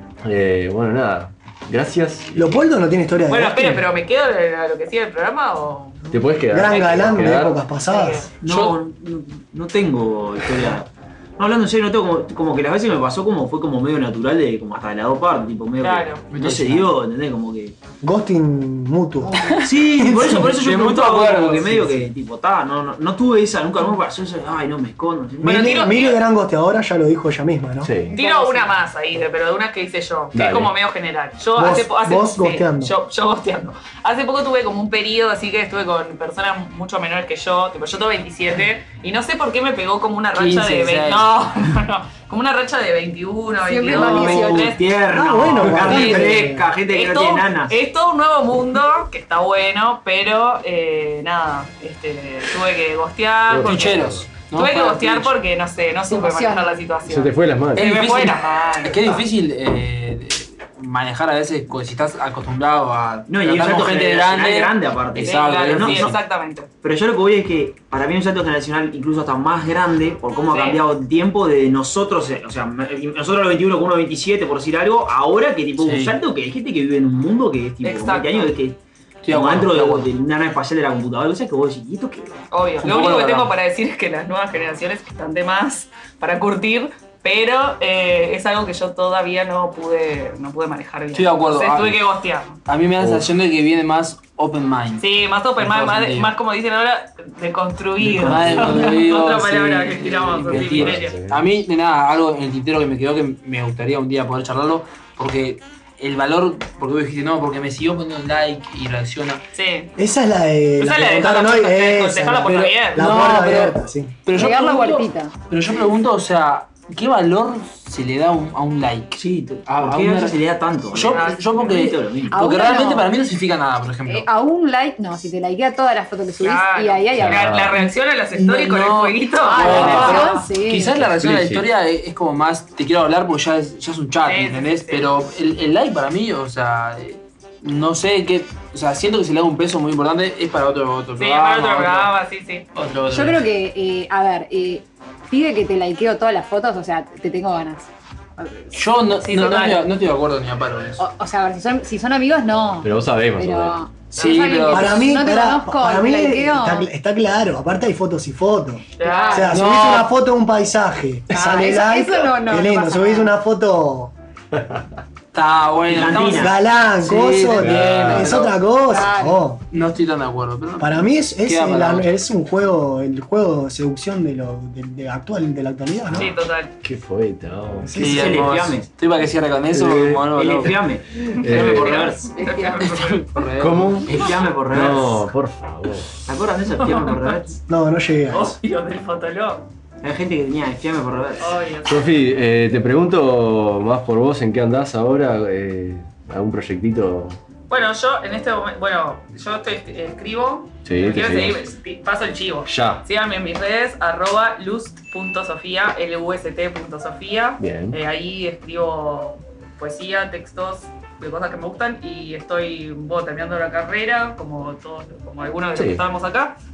Eh, bueno, nada. Gracias. Leopoldo no tiene historia de Bueno, ghosting. espere, pero ¿me quedo a lo que sigue el programa o.? Te puedes quedar. Gran galán de Quedar. épocas pasadas. No, no, no tengo historia. No, hablando en serio, no tengo como, como que las veces me pasó como fue como medio natural de como hasta de las dos partes, tipo medio Claro. que no se dio, ¿entendés? Como que. Ghosting mutuo. Oh. Sí, por eso, por eso De yo mutuo preguntaba como acuerdo, que sí, medio sí. que tipo, ta, no, no, no tuve esa, nunca me pasó eso, de, ay no me escondo. ¿sí? Bueno, Mili, tiro- Mili gran gosteadora ya lo dijo ella misma, ¿no? Sí. Tiro una más ahí, de- pero de unas que hice yo, que Dale. es como medio general. Yo Vos- hace, po- hace vos gosteando. Yo, yo gosteando. Hace poco tuve como un periodo, así que estuve con personas mucho menores que yo, tipo yo tengo 27, y no sé por qué me pegó como una racha 15, de 20, seis. no, no, no, como una racha de 21, Siempre 22, más No, 23. tierno. Ah, bueno, gente bueno. eh, fresca, gente que Es no todo, tiene nanas. es todo un nuevo mundo que está bueno, pero eh, nada, este, tuve que gostear. Los porque- Trincheros. ¿no? Tuve que Para gostear Twitch. porque no sé, no supe Emoción. manejar la Se situación. te fue de las manos. Eh, Es me difícil, fue de las manos. qué difícil eh, de- manejar a veces cu- si estás acostumbrado a No, y hay un tratar con salto gente generacional grande. grande aparte. Sí, Exacto, claro, es sí, difícil. exactamente. Pero yo lo que voy es que para mí hay un salto generacional incluso hasta más grande por cómo Sí. ha cambiado el tiempo de nosotros, eh, o sea, nosotros a los 21 con unos 27 por decir algo, ahora que tipo un Sí. salto que hay gente que vive en un mundo que es tipo con Exacto. 20 años es que Estoy de como acuerdo, dentro estoy de de, acuerdo. de una nave espacial de la computadora, o sea, que vos decís, ¿y esto qué? Obvio. Es un Lo poco único que la tengo verdad. para decir es que las nuevas generaciones están de más para curtir, pero eh, es algo que yo todavía no pude, no pude manejar bien. Estoy de acuerdo. Entonces, Ah. tuve que gostear. A mí me da la sensación de que viene más open mind. Sí, más open, En más, todo más, sentido. más como dicen ahora, deconstruido. Más deconstruido, Otra sí, palabra que tiramos eh, así, divertido. Mireia. A mí, de nada, algo en el tintero que me quedó que me gustaría un día poder charlarlo, porque el valor, porque vos dijiste, no, porque me siguió poniendo like y reacciona. Sí. Esa es la de. Esa es la de contaron dejar la hoy, puerta- esa, dejar la puerta abierta. La No, puerta pero- abierta, sí. Pero yo, Pegar la pregunto, huertita. pero yo pregunto, o sea, ¿Qué valor se le da a un- a un like? Ah, Sí, a, ¿por qué a eso se le da tanto? Yo, Le da- yo le porque, da todo lo mismo. porque Ahora realmente no. para mí no significa nada, por ejemplo. Eh, a un like, no, si te likea todas las fotos que subís y ahí hay Claro. algo. La- la reacción a las stories con el fueguito. Ah, No. la reacción, sí. Quizás la reacción a la Sí, sí. historia es, es como más, te quiero hablar porque ya es, ya es un chat, ¿entendés? Pero el, el like para mí, o sea, eh, no sé qué. O sea, siento que se le da un peso muy importante, es para otro, otro Sí, programa. para otro programa, sí, sí. Otro, otro. Yo creo que, eh, a ver, eh, pide que te likeo todas las fotos, o sea, te tengo ganas. Yo no, Sí, no, no total. Oh, estoy, no estoy de acuerdo ni a paro en eso. O, o sea, a ver, si son, si son amigos, no. Pero vos sabés, más o menos. Pero. Sí, Yo alguien pero- que Para mí, no te pará, conozco, para te mí likeo. está, cl- está claro, aparte hay fotos y fotos. Claro. O sea, Ah, No. subís una foto de un paisaje, Ah, sale eso- like, eso no- no, qué no lindo, pasa subís una foto Está bueno. galán, estamos- Sí, coso, te entiendo, es pero otra cosa. Claro. oh. No estoy tan de acuerdo. Pero Para mí es, es Queda el- para otro. es un juego, el juego de seducción de lo de, de actual, de la actualidad, ¿no? Sí, total. Qué poeta. oh. Sí, hermoso. Estoy para que cierre con eso. Eh, como no, el no. espiame. Espiame por reversa. Eh, ¿Cómo? Espiame por reversa. No, por favor. ¿Te acuerdas de eso? Espiame por reversa. No, no llegué a eso. Odio del fotolog. Hay gente que tenía espiame por reversa. Sofi, eh, te pregunto más por vos en qué andás ahora. eh, ¿Algún proyectito? Bueno, yo en este momento, bueno, yo estoy, escribo. Sí, Me te quiero seguimos. seguir, pi- paso el chivo. Ya. Síganme en mis redes, arroba lust.sofía, lust.sofía. Bien. Eh, ahí escribo poesía, textos de cosas que me gustan y estoy bueno, terminando la carrera, como todos, como algunos de los Sí. que estábamos acá,